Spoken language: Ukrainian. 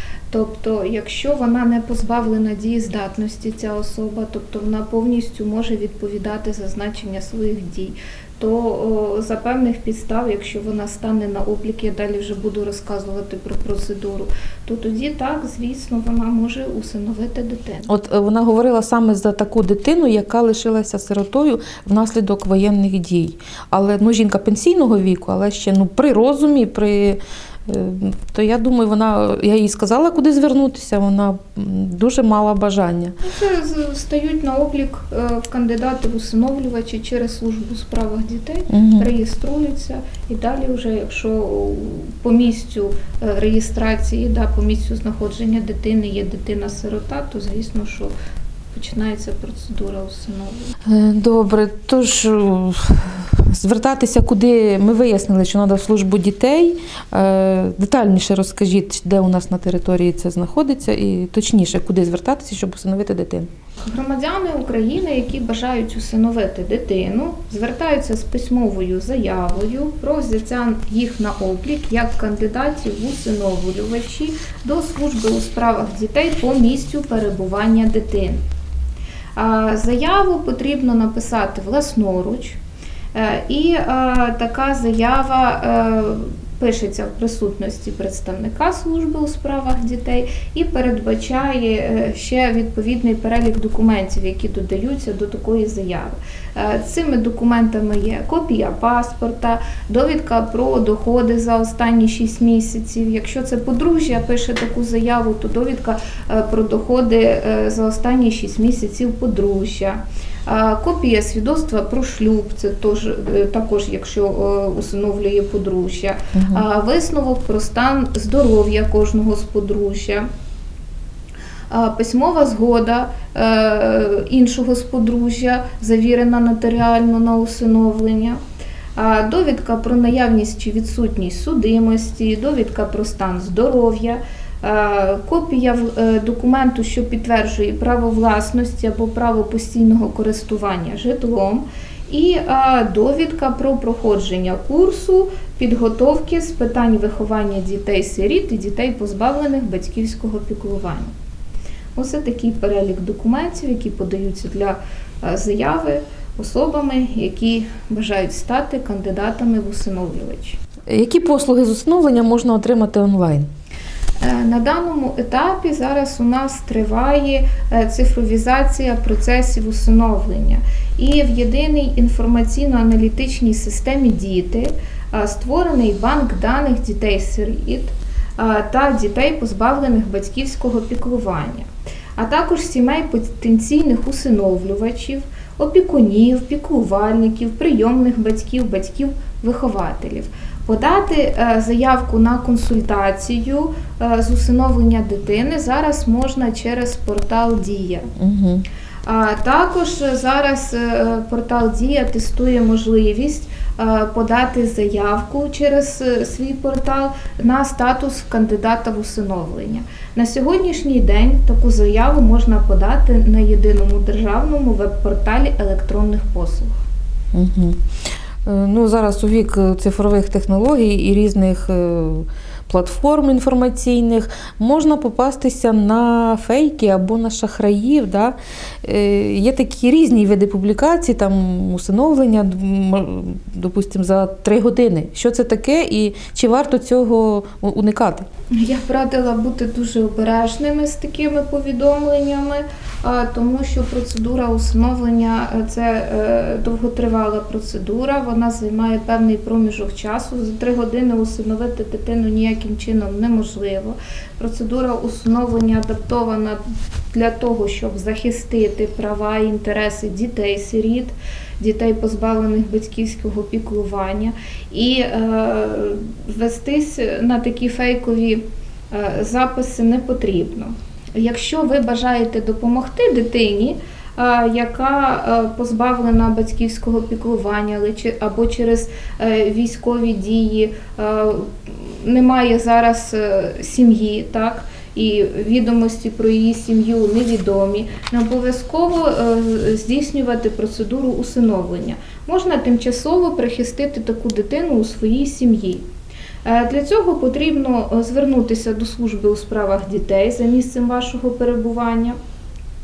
Тобто, якщо вона не позбавлена дієздатності, ця особа, тобто вона повністю може відповідати за значення своїх дій, то за певних підстав, якщо вона стане на облік, я далі вже буду розказувати про процедуру, то тоді так, звісно, вона може усиновити дитину. От е, вона говорила саме за таку дитину, яка лишилася сиротою внаслідок воєнних дій. Але ну, жінка пенсійного віку, але ще ну, при розумі, при. Е, То я думаю, вона я їй сказала, куди звернутися. Вона дуже мала бажання. Ну, Це стають на облік е, кандидати в усиновлювачі через службу у справах дітей, Мгм. реєструються і далі, вже якщо по місцю е, реєстрації, да, по місцю знаходження дитини є дитина-сирота, то звісно, що починається процедура усиновлення. Добре, тож звертатися куди ми вияснили, що треба в службу дітей. Е, Детальніше розкажіть, де у нас на території це знаходиться, і точніше, куди звертатися, щоб усиновити дитину. Громадяни України, які бажають усиновити дитину, звертаються з письмовою заявою про взяття їх на облік як кандидатів усиновлювачі до служби у справах дітей по місцю перебування дитини. Заяву потрібно написати власноруч, і е, така заява е, пишеться в присутності представника служби у справах дітей і передбачає е, ще відповідний перелік документів, які додаються до такої заяви. Е, Цими документами є копія паспорта, довідка про доходи за останні 6 місяців. Якщо це подружжя пише таку заяву, то довідка е, про доходи е, за останні 6 місяців подружжя. Копія свідоцтва про шлюб, це тож, е, також, якщо е, усиновлює подружжя. А, Висновок про стан здоров'я кожного з подружжя. Письмова згода е, іншого з подружжя, завірена нотаріально на усиновлення. Довідка про наявність чи відсутність судимості, довідка про стан здоров'я, копія в- е, документу, що підтверджує право власності або право постійного користування житлом, і е, довідка про проходження курсу підготовки з питань виховання дітей-сиріт і дітей, позбавлених батьківського піклування. Оце такий перелік документів, які подаються для е, заяви особами, які бажають стати кандидатами в усиновлювачі. Які послуги з усиновлення можна отримати онлайн? Е, На даному етапі зараз у нас триває е, цифровізація процесів усиновлення. І в єдиній інформаційно-аналітичній системі діти е, створений банк даних дітей-сиріт е, та дітей, позбавлених батьківського піклування, а також сімей потенційних усиновлювачів, опікунів, піклувальників, прийомних батьків, батьків-вихователів. Подати е, заявку на консультацію е, з усиновлення дитини зараз можна через портал Дія. Угу. Також зараз е, портал Дія тестує можливість подати заявку через свій портал на статус кандидата в усиновлення. На сьогоднішній день таку заяву можна подати на єдиному державному веб-порталі електронних послуг. Угу. Ну, зараз у вік е, цифрових технологій і різних е, платформ інформаційних можна попастися на фейки або на шахраїв. Да? Е, Є такі різні види публікацій, там усиновлення, допустимо, за три години. Що це таке і чи варто цього уникати? Я б радила бути дуже обережними з такими повідомленнями, тому що процедура усиновлення е, це е, довготривала процедура. Вона займає певний проміжок часу. За три години усиновити дитину ніяким чином неможливо. Процедура усиновлення адаптована для того, щоб захистити права і інтереси дітей-сиріт, дітей, позбавлених батьківського піклування, і е, вестись на такі фейкові е, записи не потрібно. Якщо ви бажаєте допомогти дитині, яка е, позбавлена батьківського піклування або через е, військові дії е, немає зараз сім'ї, так? І відомості про її сім'ю невідомі. Не обов'язково здійснювати процедуру усиновлення. Можна тимчасово прихистити таку дитину у своїй сім'ї. Для цього потрібно звернутися до служби у справах дітей за місцем вашого перебування